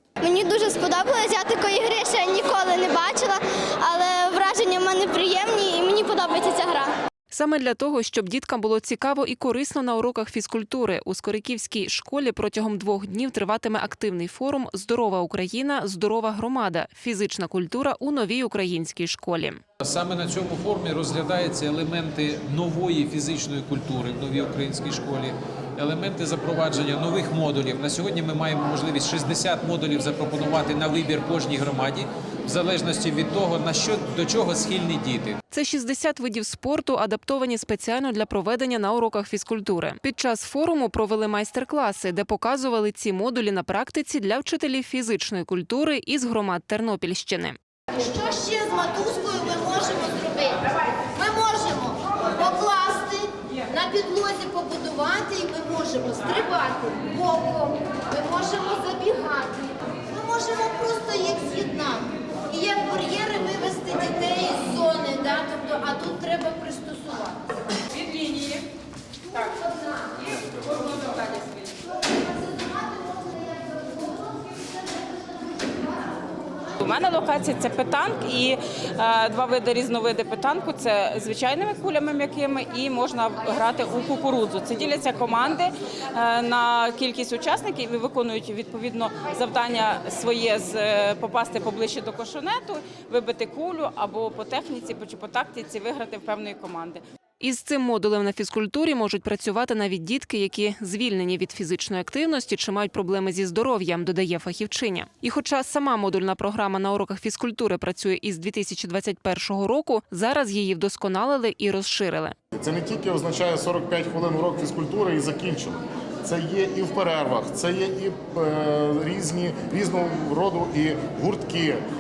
Мені дуже сподобалось. Я такої гри Саме для того, щоб діткам було цікаво і корисно на уроках фізкультури, у Скориківській школі протягом двох днів триватиме активний форум Здорова Україна, здорова громада. Фізична культура у новій українській школі. Саме на цьому форумі розглядаються елементи нової фізичної культури в новій українській школі, елементи запровадження нових модулів. На сьогодні ми маємо можливість 60 модулів запропонувати на вибір кожній громаді, в залежності від того, на що до чого схильні діти. Це 60 видів спорту, адаптовані спеціально для проведення на уроках фізкультури. Під час форуму провели майстер-класи, де показували ці модулі на практиці для вчителів фізичної культури із громад Тернопільщини. Що ще з матузкою ми можемо зробити? Ми можемо покласти, на підлозі побудувати, і ми можемо стрибати боком, ми можемо забігати, ми можемо просто їх з'єднати. У мене локація це питанк і е, два види різновиди питанку. Це звичайними кулями м'якими і можна грати у кукурудзу. Це діляться команди е, на кількість учасників і виконують відповідно завдання своє з е, попасти поближче до кошонету, вибити кулю або по техніці, по тактиці виграти в певної команди. Із цим модулем на фізкультурі можуть працювати навіть дітки, які звільнені від фізичної активності чи мають проблеми зі здоров'ям, додає фахівчиня. І хоча сама модульна програма на уроках фізкультури працює із 2021 року, зараз її вдосконалили і розширили. Це не тільки означає 45 хвилин урок фізкультури і закінчено. Це є і в перервах, це є і е, різні різного роду і гуртки.